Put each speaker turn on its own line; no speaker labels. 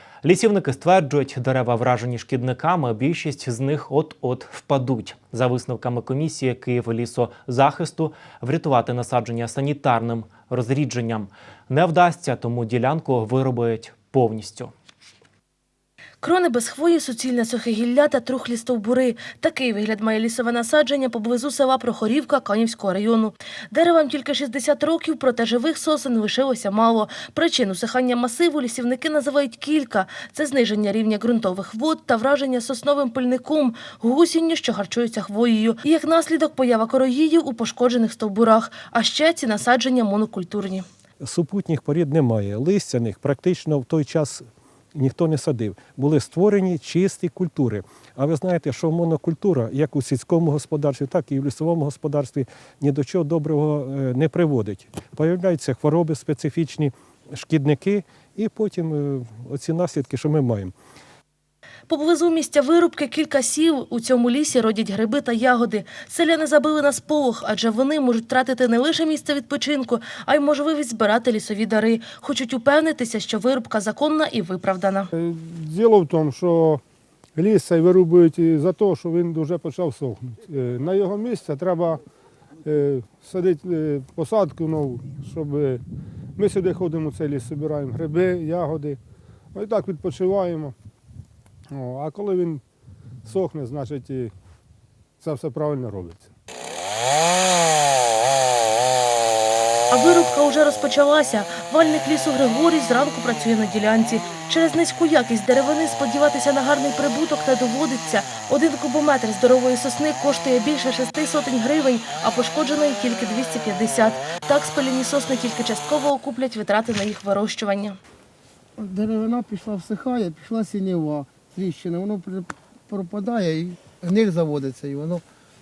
Лісівники стверджують, дерева вражені шкідниками, більшість з них от-от впадуть. За висновками комісії Київлісозахисту врятувати насадження санітарним розрідженням не вдасться, тому ділянку виробить повністю.
Крони без хвої, суцільне сухе гілля та трухлі стовбури. Такий вигляд має лісове насадження поблизу села Прохорівка Канівського району. Деревам тільки 60 років, проте живих сосен лишилося мало. Причин усихання масиву лісівники називають кілька. Це зниження рівня ґрунтових вод та враження сосновим пильником, гусінню, що харчуються хвоєю. І як наслідок поява короїдів у пошкоджених стовбурах. А ще ці насадження монокультурні.
супутніх порід немає. Листяних практично в той час ніхто не садив. Були створені чисті культури. А ви знаєте, що монокультура, як у сільському господарстві, так і в лісовому господарстві, ні до чого доброго е, не приводить. Появляються хвороби специфічні, шкідники, і потім е, оці наслідки, що ми маємо.
Поблизу місця вирубки кілька сіл у цьому лісі родять гриби та ягоди. Селяни забили на сполох, адже вони можуть втратити не лише місце відпочинку, а й можливість збирати лісові дари. Хочуть упевнитися, що вирубка законна і виправдана.
Е, Діло в тому, що ліс цей вирубують за те, що він вже почав сохнути. Е, На його місце треба е, садити посадку нову, щоб ми сюди ходимо, цей ліс збираємо гриби, ягоди. І так відпочиваємо. О, а коли він сохне, значить і це все правильно робиться.
А вирубка вже розпочалася. Вальник лісу Григорій зранку працює на ділянці. Через низьку якість деревини сподіватися на гарний прибуток не доводиться. Один кубометр здорової сосни коштує більше шести сотень гривень, а пошкодженої тільки 250. Так спалені сосни тільки частково окуплять витрати на їх вирощування.
Деревина пішла всихає, пішла сінєва, тріщина, воно пропадає і гниль заводиться, і воно